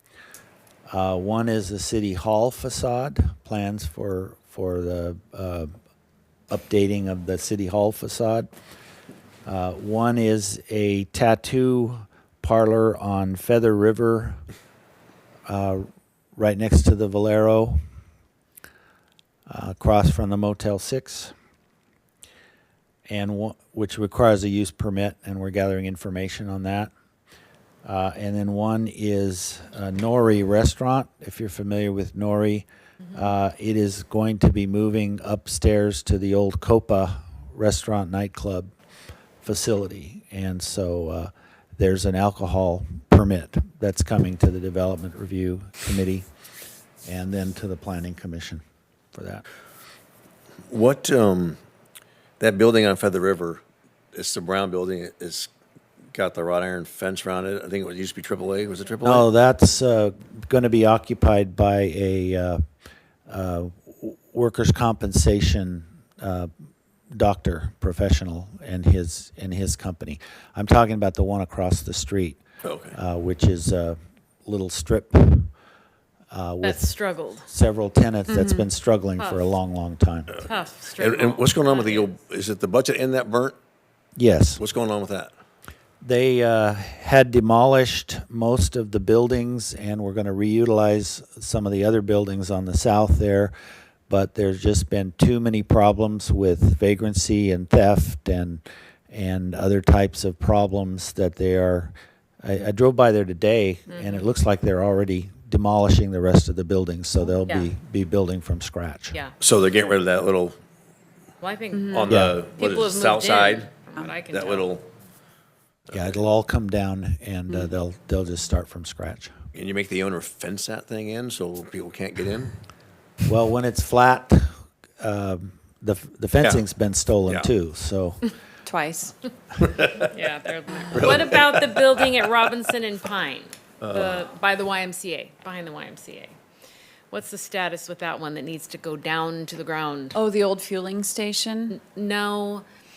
Uh, One is the city hall facade, plans for, for the uh, updating of the city hall facade. Uh, One is a tattoo parlor on Feather River, uh, right next to the Valero, uh, across from the Motel 6 and one, which requires a use permit, and we're gathering information on that. Uh, and then one is uh, Nori Restaurant. If you're familiar with Nori, uh, it is going to be moving upstairs to the old Copa Restaurant nightclub facility, and so uh, there's an alcohol permit that's coming to the Development Review Committee, and then to the Planning Commission for that. What, um, that building on Feather River, it's the brown building, it's got the wrought iron fence around it. I think it was- used to be AAA, was it AAA? No, that's uh, going to be occupied by a uh, uh, w- workers' compensation uh, doctor professional and his, and his company. I'm talking about the one across the street, Oh, Okay. uh, which is a little strip uh, That's with struggled. several tenants that's been struggling for a Tough. long, long time. Tough And, struggle. and what's going on with the, old? is it the budget and that burnt? Yes. What's going on with that? They uh, had demolished most of the buildings and were going to reutilize some of the other buildings on the south there, but there's just been too many problems with vagrancy and theft and and other types of problems that they are. I, I drove by there today, and it Mm-hmm. looks like they're already demolishing the rest of the buildings, so they'll Yeah. be be building from scratch. Yeah. Mm-hmm. So they're getting rid of that little, Well, I think on Yeah. the, what people have is it, moved south in, side? from what I can That tell. little, Yeah, it'll all come down, and Mm-hmm. uh, they'll they'll just start from scratch. can you make the owner fence that thing in so people can't get in? Well, when it's flat, um, the the fencing's been stolen Yeah. too. So Twice. Yeah. they're- What about the building at Robinson and Pine, Uh. the, by the YMCA, behind the YMCA? What's the status with that one that needs to go down to the ground? Oh, the old fueling station? No,